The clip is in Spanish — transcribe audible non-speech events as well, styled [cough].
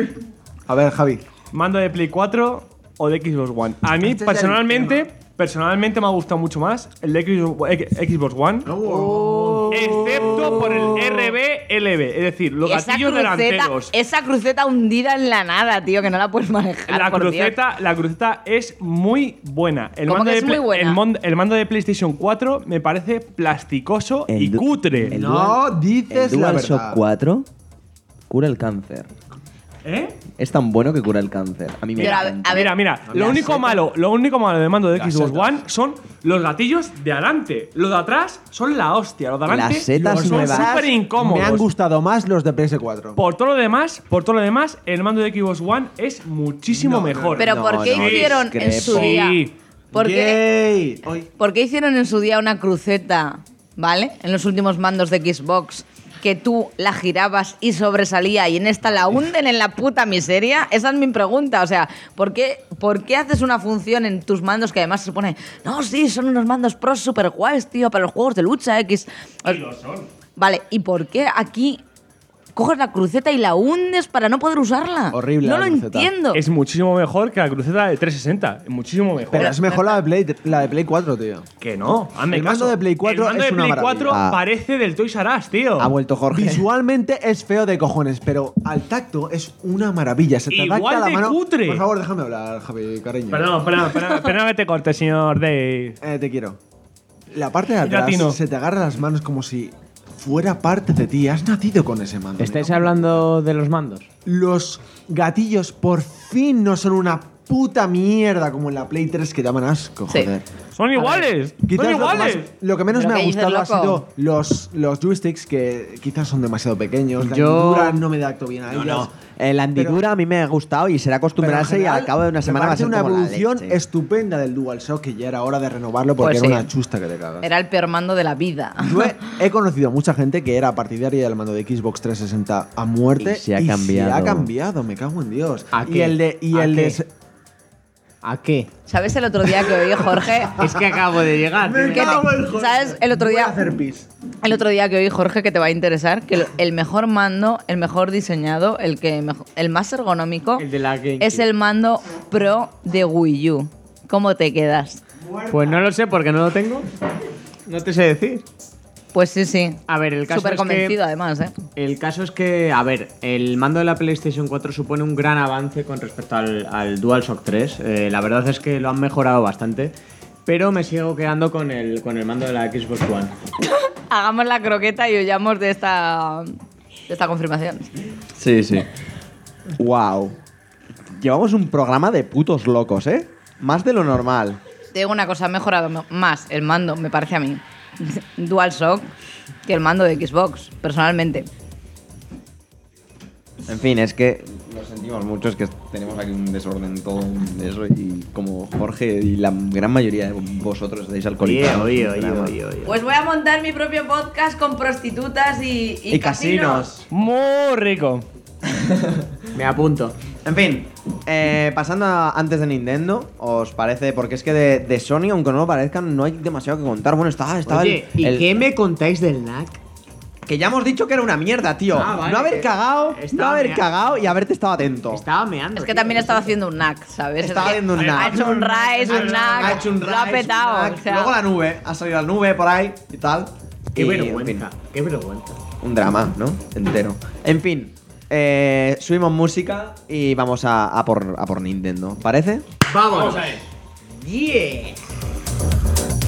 A ver, Javi. Mando de Play 4 o de Xbox One. A Este mí personalmente, personalmente me ha gustado mucho más el de Xbox eh, Xbox One. Excepto por el RBLB, es decir, los Oh. esa gatillos cruceta, delanteros. Esa cruceta hundida en la nada, tío, que no la puedes manejar. La por Dios. cruceta, la cruceta es muy buena. El ¿Cómo mando, que de es muy Play- buena? El, mon- el mando de PlayStation 4 me parece plasticoso El y du- cutre. el No Dual- dices la verdad. 4 cura el cáncer. ¿Eh? Es tan bueno que cura el cáncer. A mí me Pero a- encanta. a ver, Mira, mira, lo único malo, lo único malo del mando de Las Xbox setas. One son los gatillos de adelante. Los de atrás son la hostia. Los de adelante Las setas Pues son nuevas súper incómodos. Me han gustado más los de PS4. Por todo lo demás, por todo lo demás, el mando de Xbox One es muchísimo mejor. Pero ¿por qué no, hicieron en discrepo. su día? Sí. ¿Por qué, Yay. Hoy- por qué hicieron en su día una cruceta, ¿vale? En los últimos mandos de Xbox, que tú la girabas y sobresalía y en esta la hunden en la puta miseria. Esa es mi pregunta. O sea, ¿por qué, por qué haces una función en tus mandos que además se supone, no, sí, son unos mandos pros super guays, tío, para los juegos de lucha X? Vale, ¿y por qué aquí coges la cruceta y la hundes para no poder usarla? Horrible No la lo cruceta. entiendo. Es muchísimo mejor que la cruceta de 360. Muchísimo mejor. Pero es mejor la de Play, la de Play 4, tío. que no. hazme El mando caso. de Play 4 El mando es de una Play maravilla. Ah, 4 Ah. parece del Toys R Us, tío. Ha vuelto Jorge. Oh. Visualmente es feo de cojones, pero al tacto es una maravilla. Se te Igual adapta a la de mano. cutre. Por favor, déjame hablar, Javi, cariño. Perdón, perdón, perdón, perdón que te corte, señor Dave. Eh, te quiero. La parte de Y atrás latino. se te agarra las manos como si fuera parte de ti. Has nacido con ese mando. Este ¿Estáis hablando de los mandos? Los gatillos por fin no son una puta mierda como en la Play 3 que daban asco, Sí. joder. Son iguales. Son Quizás lo que, más- iguales. lo que menos me Pero ha que dices, gustado ha sido loco. los, los joysticks que quizás son demasiado pequeños. La Yo- hendidura no me da acto bien a ellos. No, eh, la hendidura Pero- a mí me ha gustado y será Pero en acostumbrarse y general, al cabo de me una semana va a parece ser una como la evolución leche. estupenda del DualShock que ya era hora de renovarlo porque Pues era sí. una chusta que te cagas. Era el peor mando de la vida. [laughs] Yo he, he conocido a mucha gente que era partidaria del mando de Xbox 360 a muerte Y se ha cambiado. ha cambiado, me cago en Dios. ¿A Y qué? el de y ¿A el de qué? se- ¿A qué? ¿Sabes el otro día que oí, Jorge? Es que acabo [laughs] de llegar. que te- ¿Sabes el otro día? El otro día que oí, Jorge, que te va a interesar, que lo- el mejor mando, el mejor diseñado, el, que mejo- el más ergonómico, El de la GameCube. es el mando Pro de Wii U. ¿Cómo te quedas? Pues no lo sé porque no lo tengo. No te sé decir. Pues sí, sí. A ver, Ah, el caso Súper es convencido, que... además, ¿eh? El caso es que, a ver, el mando de la PlayStation 4 supone un gran avance con respecto al, al DualShock 3. Eh, la verdad es que lo han mejorado bastante, pero me sigo quedando con el, con el mando de la Xbox One. Hagamos la croqueta y huyamos de esta, de esta confirmación. Sí, sí. Wow. Llevamos un programa de putos locos, ¿eh? Más de lo normal. Te digo una cosa, ha mejorado mo- más el mando, me parece a mí, [laughs] DualShock, que el mando de Xbox, personalmente. En fin, es que lo sentimos mucho, es que tenemos aquí un desorden todo de eso y como Jorge y la gran mayoría de vosotros estáis alcoholizados. en el programa. Pues voy a montar mi propio podcast con prostitutas y, Y casinos. Muy rico. Me apunto. En fin, eh, pasando a- antes de Nintendo, ¿os parece? Porque es que de, de Sony, aunque no lo parezcan, no hay demasiado que contar. Bueno, estaba, estaba el- Oye, ¿y el- qué me contáis del NAC? Que ya hemos dicho que era una mierda, tío. Ah, vale. No haber cagado, no Estaba haber mea- cagado y haberte estado atento. Estaba meando. Es que tío. también estaba haciendo un knack, ¿sabes? Estaba Es que haciendo un knack. Ha hecho un rise, un knack. Ha hecho un Ah, Lo ha rise, un petado. knack, o sea, Luego la nube, ha salido la nube por ahí y tal. Qué Y, Eh, en vergüenza, qué vergüenza. fin, un drama, ¿no? Entero. En fin, eh, subimos música y vamos a, a por, a por Nintendo. ¿Parece? Vamos. a ver. Yeah.